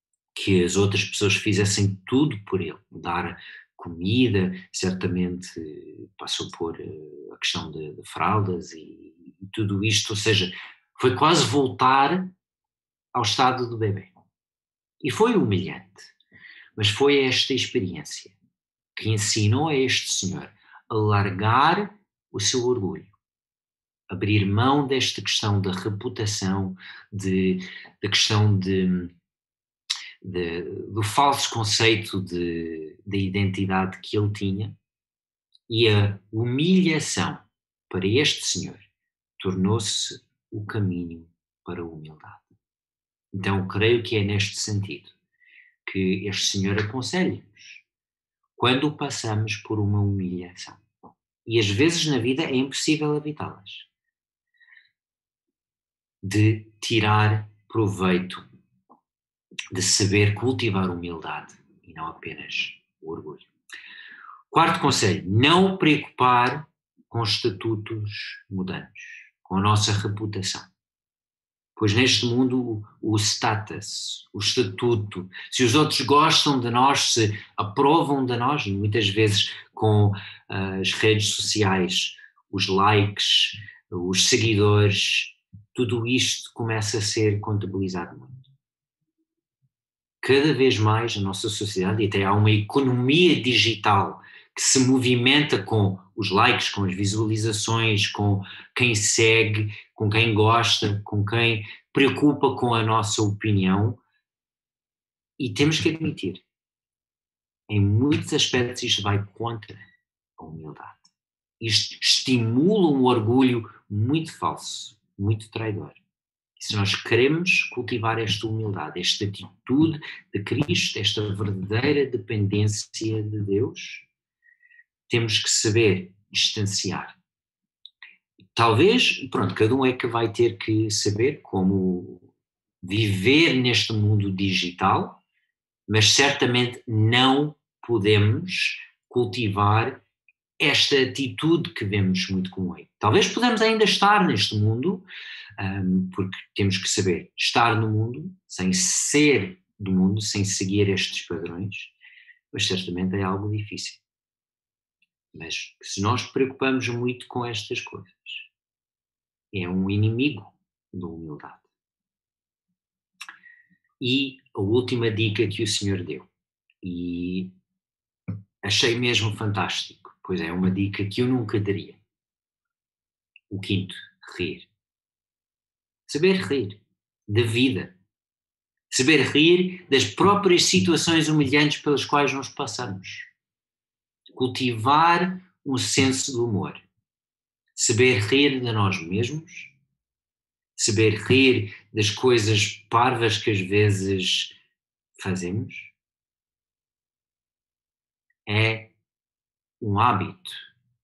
que as outras pessoas fizessem tudo por ele, dar comida, certamente passou por eh, a questão de, de fraldas e, e, tudo isto, ou seja, foi quase voltar ao estado do bebê. E foi humilhante, mas foi esta experiência que ensinou a este senhor a largar o seu orgulho, abrir mão desta questão da reputação, de, da questão de de, do falso conceito de, de identidade que ele tinha e a humilhação para este senhor tornou-se o caminho para a humildade. Então, creio que é neste sentido que este senhor aconselha-nos quando passamos por uma humilhação. E às vezes na vida é impossível evitá-las. De tirar proveito de saber cultivar humildade e não apenas o orgulho. Quarto conselho, não preocupar com estatutos mudantes, com a nossa reputação. Pois neste mundo o status, o estatuto, se os outros gostam de nós, se aprovam de nós, muitas vezes com uh, as redes sociais, os likes, os seguidores, tudo isto começa a ser contabilizado muito cada vez mais a nossa sociedade, e até há uma economia digital que se movimenta com os likes, com as visualizações, com quem segue, com quem gosta, com quem preocupa com a nossa opinião. E temos que admitir, em muitos aspectos isto vai contra a humildade. Isto estimula um orgulho muito falso, muito traidor. E se nós queremos cultivar esta humildade, esta atitude de Cristo, esta verdadeira dependência de Deus, temos que saber distanciar. Talvez, pronto, cada um é que vai ter que saber como viver neste mundo digital, mas certamente não podemos cultivar esta atitude que vemos muito comum. Talvez podemos ainda estar neste mundo, um, porque temos que saber estar no mundo sem ser do mundo, sem seguir estes padrões, mas certamente é algo difícil. Mas se nós preocupamos muito com estas coisas, é um inimigo da humildade. E a última dica que o Senhor deu, e achei mesmo fantástico, pois é uma dica que eu nunca daria. O quinto, rir. Saber rir da vida. Saber rir das próprias situações humilhantes pelas quais nós passamos. Cultivar um senso de humor, saber rir de nós mesmos, saber rir das coisas parvas que às vezes fazemos, é um hábito